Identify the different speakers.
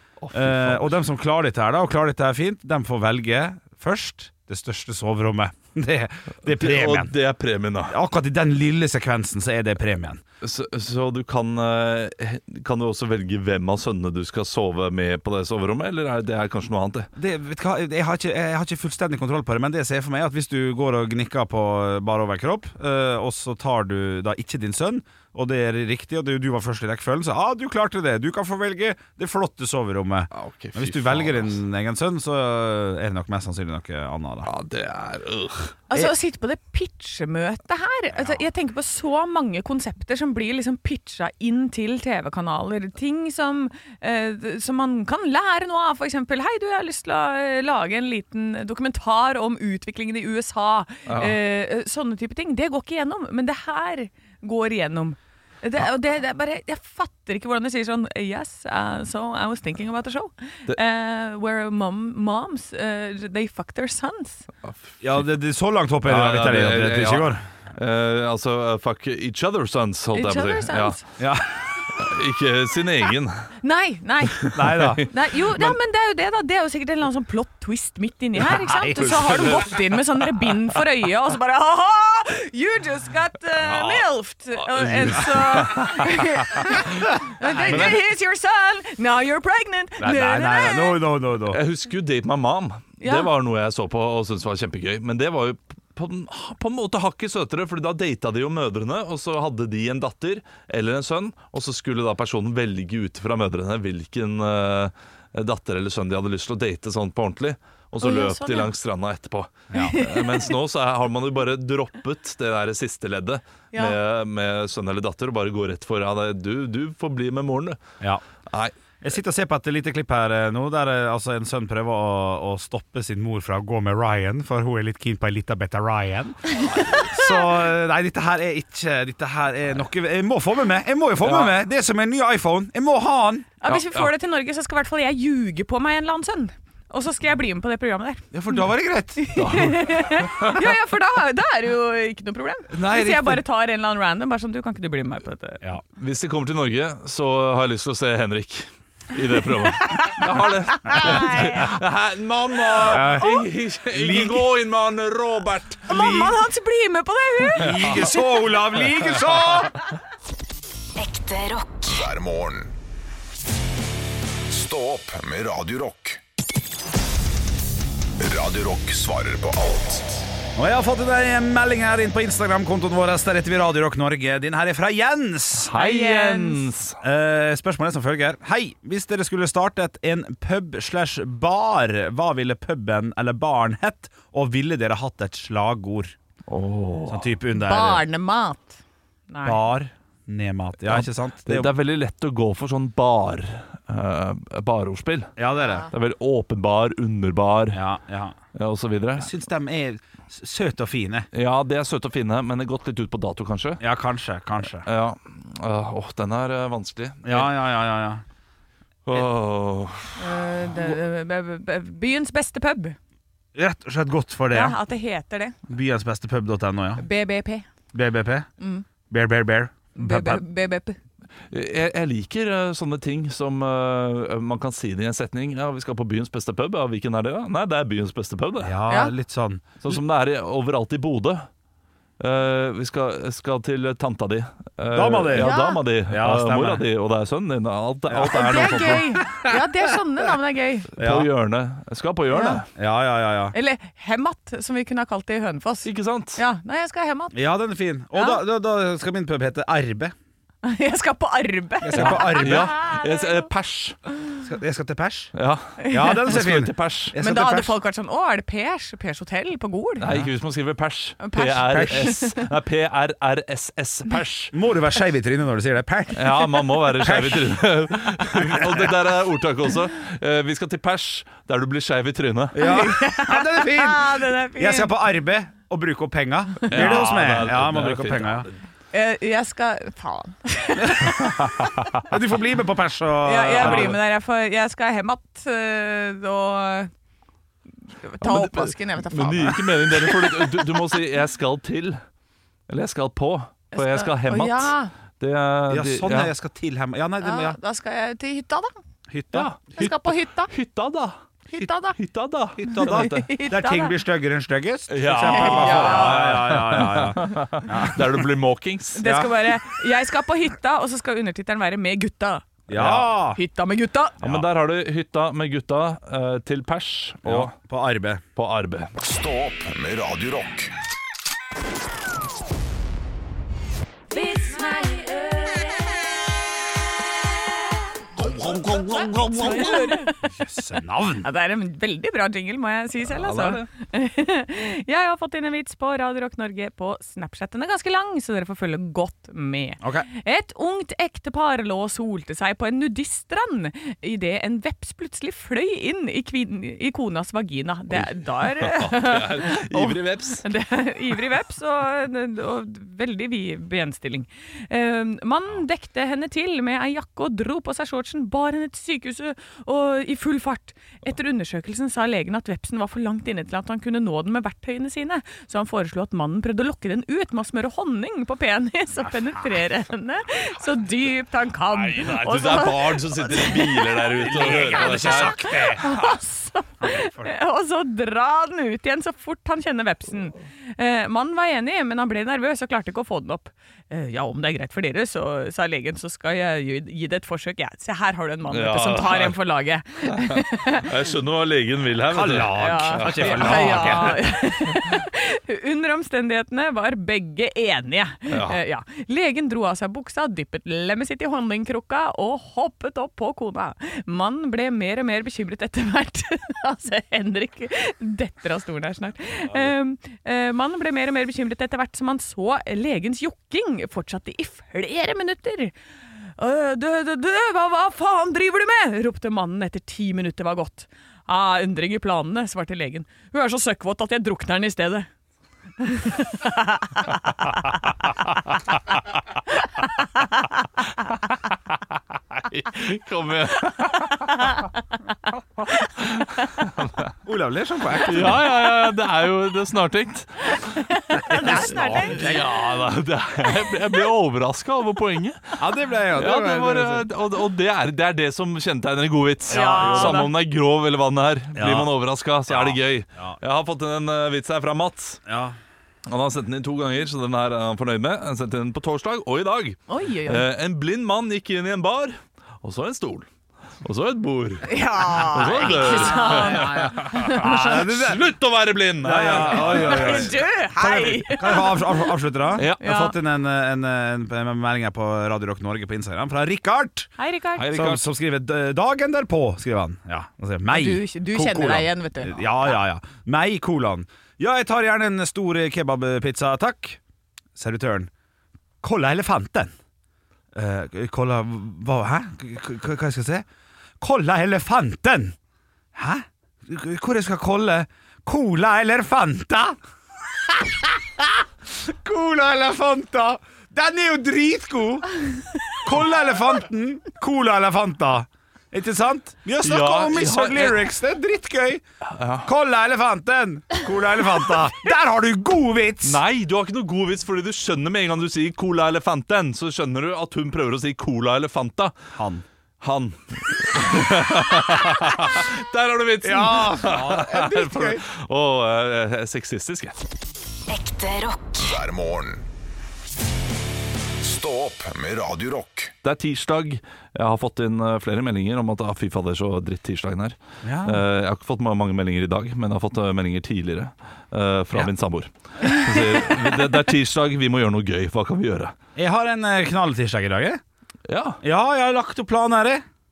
Speaker 1: Eh, og dem som klarer dette her, da, og klarer dette her fint, dem får velge først det største soverommet. Det, det er
Speaker 2: Og
Speaker 1: premien.
Speaker 2: det er premien, da.
Speaker 1: Akkurat i den lille sekvensen så er det premien.
Speaker 2: Så, så du kan eh, Kan du også velge hvem av sønnene du skal sove med på det soverommet, eller er det er kanskje noe annet, det?
Speaker 1: Det, vet du hva, jeg har, ikke, jeg har ikke fullstendig kontroll på det, men det jeg ser for meg, er at hvis du går og gnikker på bar overkropp, eh, og så tar du da ikke din sønn, og det er riktig, og det, du var først i rekkefølgen, så ah, du klarte det, du kan få velge det flotte soverommet.
Speaker 2: Ja, ok,
Speaker 1: Men hvis
Speaker 2: fy
Speaker 1: du velger
Speaker 2: faen, ass.
Speaker 1: din egen sønn, så er det nok mest sannsynlig noe annet, da.
Speaker 2: Ja, det er øh.
Speaker 3: Altså Å sitte på det pitchemøtet her altså, Jeg tenker på så mange konsepter som blir liksom pitcha inn til TV-kanaler. Ting som, eh, som man kan lære noe av. F.eks.: Hei, du, jeg har lyst til å eh, lage en liten dokumentar om utviklingen i USA. Eh, sånne type ting. Det går ikke igjennom, men det her går igjennom. Det, og det, det er bare, jeg fatter ikke hvordan de sier sånn Yes, uh, so I was thinking about the show. eh, where mom, moms, eh, they fuck their sons.
Speaker 1: Ja, det, det, så langt håper jeg
Speaker 2: Ja,
Speaker 1: det,
Speaker 2: ja,
Speaker 1: det,
Speaker 2: det-
Speaker 1: det, det ikke
Speaker 2: ja.
Speaker 1: går.
Speaker 2: Eh, altså, eh, fuck each other's sons, holdt
Speaker 3: Each
Speaker 2: jeg på å
Speaker 3: other's
Speaker 2: si. Ja.
Speaker 3: sons.
Speaker 1: Ja,
Speaker 2: Ikke sin egen.
Speaker 3: Nei, nei.
Speaker 1: nei da.
Speaker 3: nei jo, ja, men det er jo det, da. Det er jo sikkert en eller annen sånn plott twist midt inni her. ikke sant? Og så har du gått inn med sånn bind for øyet, og så bare ha You just got uh, milfed! Og, and so Here's your son! Now you're pregnant!
Speaker 1: Nei, nei, nei, nei. No, no, no, no.
Speaker 2: Jeg husker jo Date My Mom.
Speaker 3: Ja.
Speaker 2: Det var noe jeg så på og syntes var kjempegøy. Men det var jo på, en- på en måte hakket søtere, Fordi da data de jo mødrene, og så hadde de en datter eller en sønn, og så skulle da personen velge ut fra mødrene hvilken eh, datter eller sønn de hadde lyst til å date sånn på ordentlig. Og så
Speaker 3: Å, ja,
Speaker 2: løp
Speaker 3: sånn,
Speaker 2: de
Speaker 3: ja.
Speaker 2: langs stranda etterpå. Eh, Mens nå så er, har man jo bare droppet det der siste leddet
Speaker 3: Ja.
Speaker 2: med, med sønn eller datter, og bare går rett for ja, det- du, du får bli med moren, du.
Speaker 1: Ja.
Speaker 2: Nei,
Speaker 1: Jeg sitter og ser på et lite klipp her eh, nå, der eh, altså, en sønn prøver å, å stoppe sin mor fra å gå med Ryan, for hun er litt keen på ei lita betta Ryan. Så eh, nei, dette her er ikke Dette her er noe Jeg må få med meg! Jeg må jo få
Speaker 2: Ja.
Speaker 1: med meg! Det er som en ny iPhone! Jeg må ha den!
Speaker 3: Ja, hvis vi får det til Norge, så skal i hvert fall jeg ljuge på meg en eller annen sønn. Og så skal jeg bli med på det programmet der.
Speaker 1: Ja, for da var det greit.
Speaker 3: Ja, ja, For da, da er det jo ikke noe problem.
Speaker 1: Nei,
Speaker 3: hvis jeg
Speaker 1: riktig.
Speaker 3: bare tar en eller annen random, bare sånn Du kan ikke du bli med meg på dette?
Speaker 1: Ja.
Speaker 2: Hvis de kommer til Norge, så har jeg lyst til å se Henrik i det programmet. Jeg har det. Mamma! Ikke
Speaker 1: ikke
Speaker 2: gå inn med han Robert!
Speaker 3: Mammaen hans blir med på det, hun!
Speaker 1: Likeså, Olav, likeså!
Speaker 4: Ekte rock.
Speaker 5: hver morgen. Stå opp med Radio Rock. Radio Rock svarer på alt
Speaker 1: Og jeg har fått inn en melding her inn på Instagram-kontoen vår. Der heter vi Radio Rock Norge. Din her er fra Jens.
Speaker 2: Hei, Jens!
Speaker 3: Jens.
Speaker 1: Eh, spørsmålet er som følger Hei, hvis dere skulle startet en pub slash bar Hva ville puben eller baren hett? Og ville dere hatt et slagord? Sånn type under
Speaker 3: Barnemat. Nei.
Speaker 1: Bar Nemat, ja, ikke sant?
Speaker 2: Det,
Speaker 1: Det,
Speaker 2: det er veldig lett å gå for sånn bar eh, barordspill.
Speaker 1: ja, det er det
Speaker 2: Det er veldig åpenbar, underbar,
Speaker 1: ja, ja.
Speaker 2: ja, og så videre.
Speaker 1: Syns de er s- søte og fine.
Speaker 2: Ja, det er søte og fine, men det er gått litt ut på dato, kanskje.
Speaker 1: Ja, kanskje. Kanskje.
Speaker 2: Ja. Åh, åh, den er eh, vanskelig.
Speaker 1: Ja, ja, ja. ja, ja.
Speaker 2: Åh.
Speaker 3: Eh, det- b- b- Byens beste pub.
Speaker 1: Rett og slett godt for det.
Speaker 3: Ja, At det heter det.
Speaker 1: Byensbestepub.no, ja.
Speaker 3: BBP.
Speaker 1: BBP.
Speaker 3: Mm.
Speaker 1: Bear, bear, bear. Pub, pub.
Speaker 3: BBP.
Speaker 2: Jeg, jeg liker eh, sånne ting som eh, man kan si det i en setning. Ja, vi skal på byens beste pub. Ja, hvilken er det? da? Nei, det er byens beste pub, det.
Speaker 1: Ja,
Speaker 3: Ja.
Speaker 1: litt sånn.
Speaker 2: Sånn som det er i- overalt i Bodø. Eh, vi skal, skal til tanta di. Eh,
Speaker 1: Dama di.
Speaker 2: Ja,
Speaker 3: Ja.
Speaker 2: dama di.
Speaker 1: Ja,
Speaker 2: Eh,
Speaker 1: stemmer.
Speaker 2: mora di, og det er sønnen din. Alt, alt er
Speaker 3: Det
Speaker 2: noe
Speaker 3: er
Speaker 2: sånt
Speaker 3: gøy! Ja, det er sånne navn er gøy.
Speaker 2: på hjørnet. Jeg skal på hjørnet,
Speaker 1: Ja, ja, ja. Ja,
Speaker 3: Eller Hemat, som vi kunne ha kalt det i Hønefoss.
Speaker 2: ikke sant?
Speaker 3: Ja, nei, jeg skal ha Hemat.
Speaker 1: ja den er fin. Og
Speaker 3: Ja.
Speaker 1: da, da, da skal min pub hete Arbe.
Speaker 3: Jeg skal på arbeid.
Speaker 1: Jeg skal på Arbe.
Speaker 2: Ja, jeg, eh, pers.
Speaker 1: Skal- Jeg skal til pers.
Speaker 2: Ja,
Speaker 1: Ja, den
Speaker 2: jeg
Speaker 1: ser
Speaker 2: skal
Speaker 1: fin.
Speaker 2: til pers.
Speaker 1: Jeg skal
Speaker 3: Men da
Speaker 1: til
Speaker 3: hadde
Speaker 1: pers.
Speaker 3: folk vært sånn Å, er det Pers? Pers hotell på Gol?
Speaker 2: Nei, ikke hvis man skriver pers.
Speaker 3: Pers.
Speaker 2: PRS. Nei, PRRSS. Pers.
Speaker 1: Må du være skeiv i trynet når du sier det? Pers.
Speaker 2: Ja, man må være skeiv i trynet. Og det der er ordtaket også. Eh, Vi skal til pers, der du blir skeiv i trynet.
Speaker 1: Ja. ja, den er fin!
Speaker 3: Ja, den er fin.
Speaker 1: Jeg skal på arbeid og bruke opp penga. Blir det hos meg?
Speaker 2: Ja, det er-
Speaker 1: Ja, må
Speaker 2: det er
Speaker 1: bruke opp
Speaker 2: fint.
Speaker 1: penga, ja.
Speaker 3: Eh, jeg skal Faen.
Speaker 1: ja. Du får bli med på pers og
Speaker 3: Ja, jeg blir med der. Jeg, får, jeg skal hjem igjen og ta
Speaker 2: men-
Speaker 3: oppvasken. Jeg vet da
Speaker 2: Men det
Speaker 3: faen.
Speaker 2: gir ikke mening, dere. For du, du må si 'jeg skal til', eller 'jeg skal på'. For jeg skal hjem
Speaker 3: Å,
Speaker 2: att.
Speaker 3: Ja,
Speaker 2: Det er-
Speaker 1: Ja,
Speaker 2: de-
Speaker 1: sånn er jeg skal til hjem. Ja, nei, det må
Speaker 3: ja,
Speaker 1: ja.
Speaker 3: da skal jeg til hytta, da.
Speaker 1: Hytta.
Speaker 2: Ja,
Speaker 3: Jeg skal på hytta.
Speaker 2: hytta, da.
Speaker 3: Hytta, da.
Speaker 2: Hytta, da.
Speaker 1: Hytta da.
Speaker 2: Sånn heter det.
Speaker 3: Hytta,
Speaker 1: Der ting
Speaker 3: da.
Speaker 1: blir styggere enn styggest. for
Speaker 2: Ja.
Speaker 1: eksempel. ja, ja, ja, ja, ja.
Speaker 2: Der du blir måkings.
Speaker 3: Det skal være 'Jeg skal på hytta', og så skal undertittelen være 'Med gutta'.
Speaker 1: Ja,
Speaker 3: Hytta med gutta.
Speaker 2: Ja, men der har du hytta med gutta eh, til pers og
Speaker 1: og på arbeid.
Speaker 2: på arbeid.
Speaker 5: Stå opp med Radio Rock.
Speaker 1: Jøsse navn!
Speaker 3: Ja, det er en veldig bra jingle, må jeg si
Speaker 2: Ja, det
Speaker 3: selv.
Speaker 2: er
Speaker 3: Altså. jeg har fått inn en vits på Radio Rock Norge på Snapchat. Den er ganske lang, så dere får følge godt med.
Speaker 1: Ok.
Speaker 3: Et ungt ektepar lå og solte seg på en nudiststrand idet en veps plutselig fløy inn i, kvin i konas vagina. Det, er- da er
Speaker 2: Ivrig veps.
Speaker 3: det er ivrig veps og, og veldig vid benstilling. Eh, mannen dekte henne til med ei jakke og dro på seg shortsen, bar henne til sykehuset og i full fart. Etter undersøkelsen sa legen at vepsen var for langt inne til at han kunne nå den med verktøyene sine, så han foreslo at mannen prøvde å lokke den ut med å smøre honning på penis og penetrere henne så dypt han kan. Og så-
Speaker 2: barn som sitter i biler der ute og hører på dette her.
Speaker 3: og så, Altså. og så dra den ut igjen så fort han kjenner vepsen. Eh, mannen var enig, men han ble nervøs og klarte ikke å få den opp. Eh, ja, om det er greit for dere, så, sa legen, så skal jeg gi, gi det et forsøk. Ja, se, her har du en mann vet du,
Speaker 2: Ja.
Speaker 3: som tar en for laget.
Speaker 2: Jeg skjønner hva legen vil her. vet du.
Speaker 3: Ja.
Speaker 1: Kanskje for
Speaker 3: Ja. Under omstendighetene var begge enige. Eh, ja. Legen dro av seg buksa, dyppet lemmet sitt i honningkrukka og hoppet opp på kona. Mannen ble mer og mer bekymret etter hvert. altså, Henrik detter av stolen her snart. Eh, eh, mannen ble mer og mer bekymret etter hvert som han så legens jokking fortsatte i flere minutter. «Øh, Du, du, du, hva, hva faen driver du med? ropte mannen etter ti minutter var gått. «Ah, endring i planene, svarte legen. Hun er så søkkvåt at jeg drukner den i stedet.
Speaker 2: Kom igjen.
Speaker 1: Olav ler sånn på ekte.
Speaker 2: Ja, ja, ja, det er jo det er snartenkt.
Speaker 3: Det er snart
Speaker 2: Ja, da, det er, jeg ble- jeg ble overraska over poenget.
Speaker 1: Ja, det ble jeg.
Speaker 2: Ja, det var, og og det, er, det er det som kjennetegner en god vits.
Speaker 3: Ja, jo da.
Speaker 2: Samme om den er grov eller hva den er. Blir
Speaker 1: Ja.
Speaker 2: man overraska, så er det gøy.
Speaker 1: Ja.
Speaker 2: Jeg har fått en eh, vits her fra Mats.
Speaker 1: ja.
Speaker 2: Han har sendt den inn to ganger, så den her er han fornøyd med. Han sendte den på torsdag og i dag.
Speaker 3: Oi, oi, oi.
Speaker 2: Eh, en blind mann gikk inn i en bar, og så en stol. Og så et bord.
Speaker 3: Ja,
Speaker 2: Og så en dør.
Speaker 1: Ja, det- det-
Speaker 2: Slutt å være blind!
Speaker 1: ja, ja, oi, oi, oi.
Speaker 3: du, hei!
Speaker 1: Kan jeg få avs- avs- avslutte, da?
Speaker 2: Ja.
Speaker 1: Jeg har fått inn en, en, en, en melding her på Radio Rock Norge på Instagram fra Rikard.
Speaker 3: Hei, Rikard.
Speaker 2: Hei,
Speaker 1: Som,
Speaker 2: Rikard.
Speaker 1: som skriver "D- 'Dagen derpå', skriver han. Ja, altså, meg.
Speaker 3: Du- du
Speaker 1: ko-
Speaker 3: kjenner deg
Speaker 1: kolon.
Speaker 3: igjen, vet du.
Speaker 1: Ja, ja, ja. Meg, kolon. Ja, jeg tar gjerne en stor kebabpizza, takk. Servitøren. Kolla elefanten. Eh, kolla hva Hæ? K- k- Hva skal jeg si? Kolla elefanten! Hæ? Hvor jeg skal kolle Cola eller Fanta? Cola eller Fanta? Den er jo dritgod! Kolla elefanten, Cola eller Fanta. Ikke sant? Vi har snakka
Speaker 2: Ja,
Speaker 1: om Mizard
Speaker 2: ja, jeg-
Speaker 1: Lyrics, det er drittgøy. Cola elefanten, Cola elefanta. Der har du god vits!
Speaker 2: Nei, du har ikke noe god vits, fordi du skjønner med en gang du sier Cola Elefanten, så skjønner du at hun prøver å si Cola Elefanta.
Speaker 1: Han.
Speaker 2: Han. Der har du vitsen!
Speaker 1: Ja, faen, det er dritgøy.
Speaker 2: Og eh, sexistisk, jeg.
Speaker 4: Ekte rock.
Speaker 5: hver morgen. Stå opp med Radio Rock.
Speaker 2: Det er tirsdag. Jeg har fått inn eh, flere meldinger om at ah, fy fader, så dritt tirsdagen er.
Speaker 1: Ja.
Speaker 2: Eh, Jeg har ikke fått ma- mange meldinger i dag, men jeg har fått eh, meldinger tidligere eh, fra min samboer. Hun sier det, det er tirsdag, vi må gjøre noe gøy. Hva kan vi gjøre?
Speaker 1: Jeg har en eh, knalltirsdag i dag. jeg.
Speaker 2: Ja,
Speaker 1: Ja, jeg har lagt opp planen her. jeg.